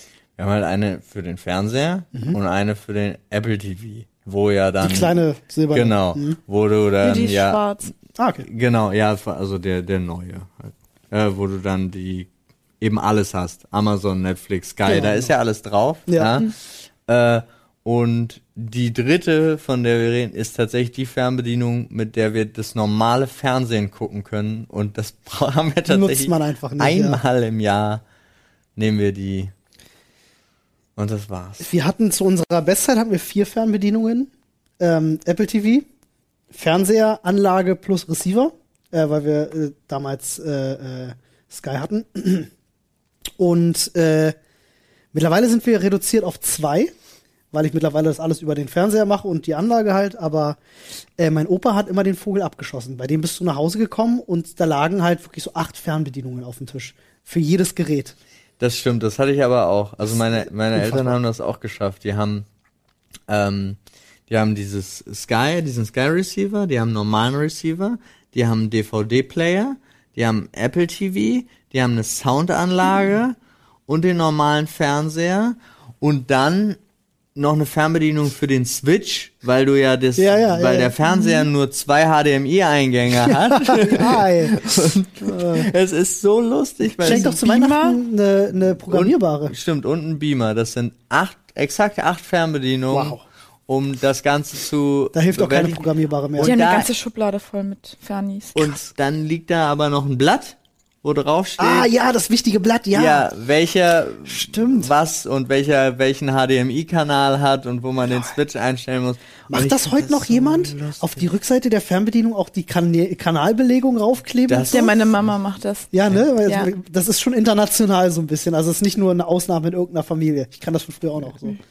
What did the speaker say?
Wir haben halt eine für den Fernseher und eine für den Apple TV, wo ja dann Mhm. Die kleine silberne. genau, wo du Nur dann die ist ja schwarz. Ah, okay. genau ja also der der neue, halt. äh, wo du dann die eben alles hast, Amazon, Netflix, Sky, Genau. da ist ja alles drauf. Ja. Mhm. Ja. Äh, und die dritte, von der wir reden, ist tatsächlich die Fernbedienung, mit der wir das normale Fernsehen gucken können. Und das haben wir tatsächlich man einfach nicht, einmal im Jahr nehmen wir die. Und das war's. Wir hatten zu unserer Bestzeit hatten wir vier Fernbedienungen. Ähm, Apple TV, Fernseher, Anlage plus Receiver, äh, weil wir äh, damals äh, äh, Sky hatten. Und äh, mittlerweile sind wir reduziert auf zwei, weil ich mittlerweile das alles über den Fernseher mache und die Anlage halt. Aber äh, mein Opa hat immer den Vogel abgeschossen. Bei dem bist du nach Hause gekommen und da lagen halt wirklich so acht Fernbedienungen auf dem Tisch. Für jedes Gerät. Das stimmt, das hatte ich aber auch. Also meine, meine Unfassbar. Eltern haben das auch geschafft. Die haben, ähm, die haben dieses Sky, diesen Sky Receiver, die haben einen normalen Receiver, die haben einen DVD-Player, die haben Apple TV, die haben eine Hm. Soundanlage und den normalen Fernseher und dann noch eine Fernbedienung für den Switch, weil du ja das, Ja, ja, ja, weil ja. Mhm. der Fernseher nur zwei HDMI-Eingänge hat. Ei. es ist so lustig, weil Schenk es doch zu Beamer? Weihnachten eine, eine programmierbare. Und, stimmt, und ein Beamer. Das sind acht, exakt acht Fernbedienungen, Wow. um das Ganze zu. Da hilft auch keine bewältigen. programmierbare mehr. Die haben da- eine ganze Schublade voll mit Fernis. Und dann liegt da aber noch ein Blatt, wo wo drauf steht, Ah, ja, das wichtige Blatt, ja. ja, welcher Stimmt. was und welcher welchen HDMI-Kanal hat und wo man den Switch einstellen muss. Und ich Macht das find heute noch so jemand? lustig. Auf die Rückseite der Fernbedienung auch die kan Kanalbelegung raufkleben? Das- und Ja, so? meine Mama macht das. ja, ne? Weil Ja. Das ist schon international so ein bisschen. Also es ist nicht nur eine Ausnahme in irgendeiner Familie. Ich kann das von früher auch noch so.